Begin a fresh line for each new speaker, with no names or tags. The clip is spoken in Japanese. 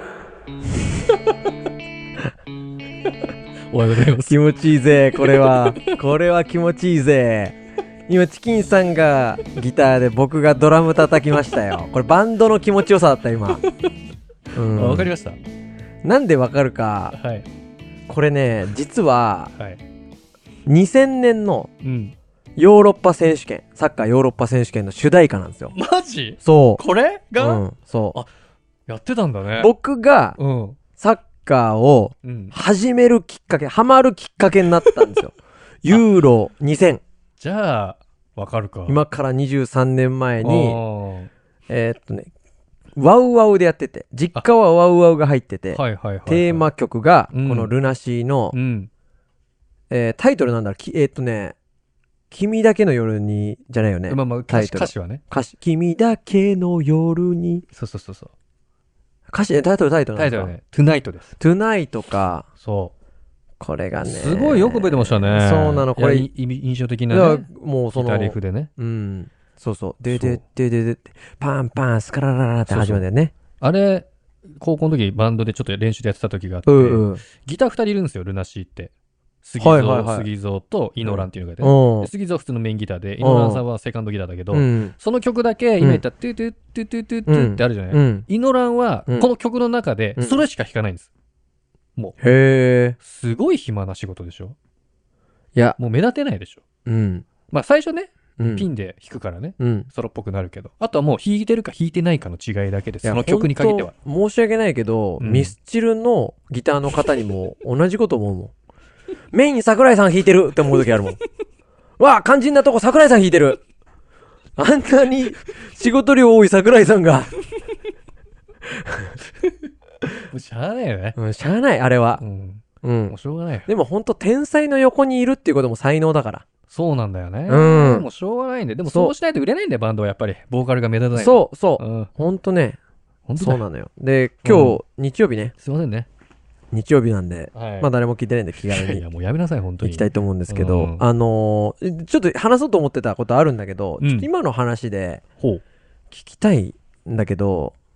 ーン
おはようございます。
気持ちいいぜ、これは。これは気持ちいいぜ。今、チキンさんがギターで僕がドラム叩きましたよ。これバンドの気持ちよさだった、今。う
あわかり
ん、
ました。
なんでわかるか
はい。
これね実は
はい。
2000年の
うん。
ヨーロッパ選手権サッカーヨーロッパ選手権の主題歌なんですよ
マジ
そう
これが、
うん、そ
あやってたんだね
う。僕が
うん。
サッカーを
うん。
始めるきっかけハマるきっかけになったんですよユーロ2000
じゃあ、わかるか。
今から23年前に
に。
えーっとねワウワウでやってて実家はワウワウが入ってて
はいはいはい。
テー。マ曲がこの
うん
ルナシーの、
うん。
えータイトルなんだろうきえーっとね君だけの夜にじゃないよね
まあまあ、歌
タイ
詞
トル
歌詞はね。
歌詞、君だけの夜に。
そうそうそうそう。
歌詞ね、タイトルタイトルな
タイ
んで
ト
すか
ルね、トゥナイトです。
トゥナイトか。
そ
これが
う。
ね。
すごいよく覚えてましたね。
そうなのこれ
いやいい印象的
い
な
や
ね。
もうそ
ギタリ
の
フ、でね。
うん。そうそう。で、
そう
で、で、で、で、パンパン、スカララララって始まるんだよね。
あれ、高校の時バンドでちょっと練習でやってた時があって、
うんうん。
ギター二人いるんですよ、ルナシーって。杉
はいはいは
蔵、
い
杉蔵とイノランっていうのがいて
う。ん
で杉蔵は普通のメインギターで、イノランさんはセカンドギターだけど
う、ん。
その曲だけ、今言った、トゥトゥトゥトゥトゥトゥってあるじゃない
うん。
イノランは、
うん
この曲の中で
うん、
それしか弾かないんです。
へえ。
すごい暇な仕事でしょ
いや、
もう目立てないでしょ
うん。
まあ最初ね、
うん。
ピンで弾くからね、
うん。
ソロっぽくなるけど。あとはもう弾いてるか弾いてないかの違いだけです。
いや
その曲に限っては。。
ほんと申し訳ないけど、
うん
ミスチルのギターの方にも 同じこと思うもん。メイン桜井さん弾いてるって思う時 あるもん。わあ、肝心なとこ桜井さん弾いてる。あんなに仕事量多い桜井さんが。
もうしゃあないよね。
うん、しゃあない、あれは
う。ん。
う。
もうんしょうがないよ。
でもほんと天才の横にいるっていうことも才能だから。
そうなんだよね。
うん
もうしょうがないんで。でも
そう
そうしないと売れないんだよ、バンドはやっぱり。ボーカルが目立たない。う。
そう、そうう。
ん。
ほんとね、
本当
そう
だ。
なのよ。で、今日、日曜日ね。
すいませんね。
日曜日なんで、
はい。
まあ誰も聞いてないんで気
いや
軽
い
に
や、もうやめなさい、本当
行
に。
きたいと思うんですけど、
うん
あのーちょっと話そうと思ってたことあるんだけど、
うん
ちょっと今の話で
ほう。
聞きたいんだけど、